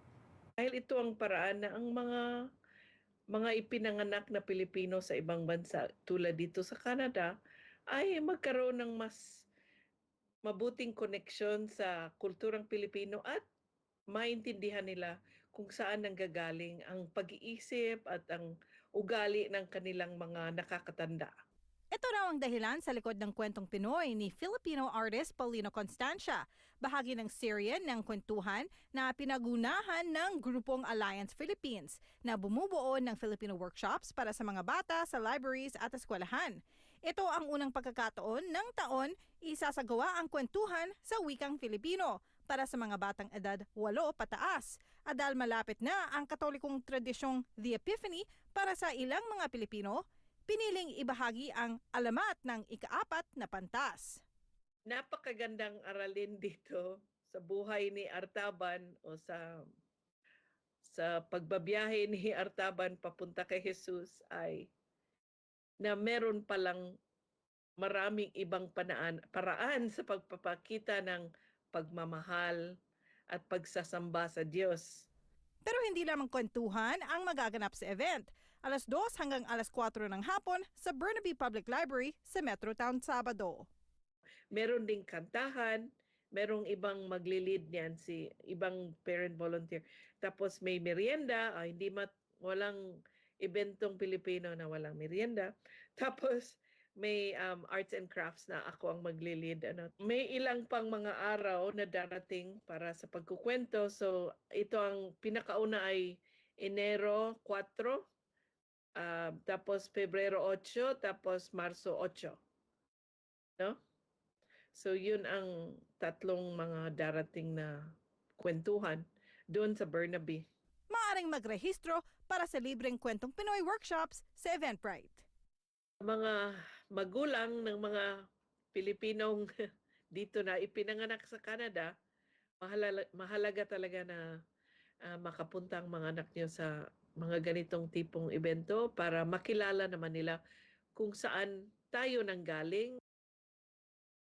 Dahil ito ang paraan na ang mga mga ipinanganak na Pilipino sa ibang bansa tulad dito sa Canada ay magkaroon ng mas mabuting koneksyon sa kulturang Pilipino at maintindihan nila kung saan nanggagaling ang pag-iisip at ang ugali ng kanilang mga nakakatanda. Ito raw ang dahilan sa likod ng kwentong Pinoy ni Filipino artist Paulino Constancia, bahagi ng Syrian ng kwentuhan na pinagunahan ng grupong Alliance Philippines na bumubuo ng Filipino workshops para sa mga bata sa libraries at eskwelahan. Ito ang unang pagkakataon ng taon isasagawa ang kwentuhan sa wikang Filipino para sa mga batang edad 8 pataas. At dahil malapit na ang katolikong tradisyong The Epiphany para sa ilang mga Pilipino, piniling ibahagi ang alamat ng ikaapat na pantas. napakagandang aralin dito sa buhay ni Artaban o sa sa pagbabiyahe ni Artaban papunta kay Jesus ay na meron palang maraming ibang panaan, paraan sa pagpapakita ng pagmamahal at pagsasamba sa Diyos. Pero hindi lamang kwentuhan ang magaganap sa event. Alas 2 hanggang alas 4 ng hapon sa Burnaby Public Library sa Metrotown Sabado. Meron ding kantahan, merong ibang magli-lead niyan si ibang parent volunteer. Tapos may merienda, ah, hindi mat walang eventong Pilipino na walang merienda. Tapos may um, arts and crafts na ako ang magli-lead. Ano. May ilang pang mga araw na darating para sa pagkukwento. So ito ang pinakauna ay Enero 4, ah, tapos Pebrero 8, tapos Marso 8. No? So yun ang tatlong mga darating na kwentuhan doon sa Burnaby. Maaring magrehistro para sa libreng kwentong Pinoy workshops sa Eventbrite. Mga magulang ng mga Pilipinong dito na ipinanganak sa Canada, mahalaga, mahalaga talaga na ah, makapunta ang mga anak niyo sa mga ganitong tipong evento para makilala naman nila kung saan tayo nanggaling,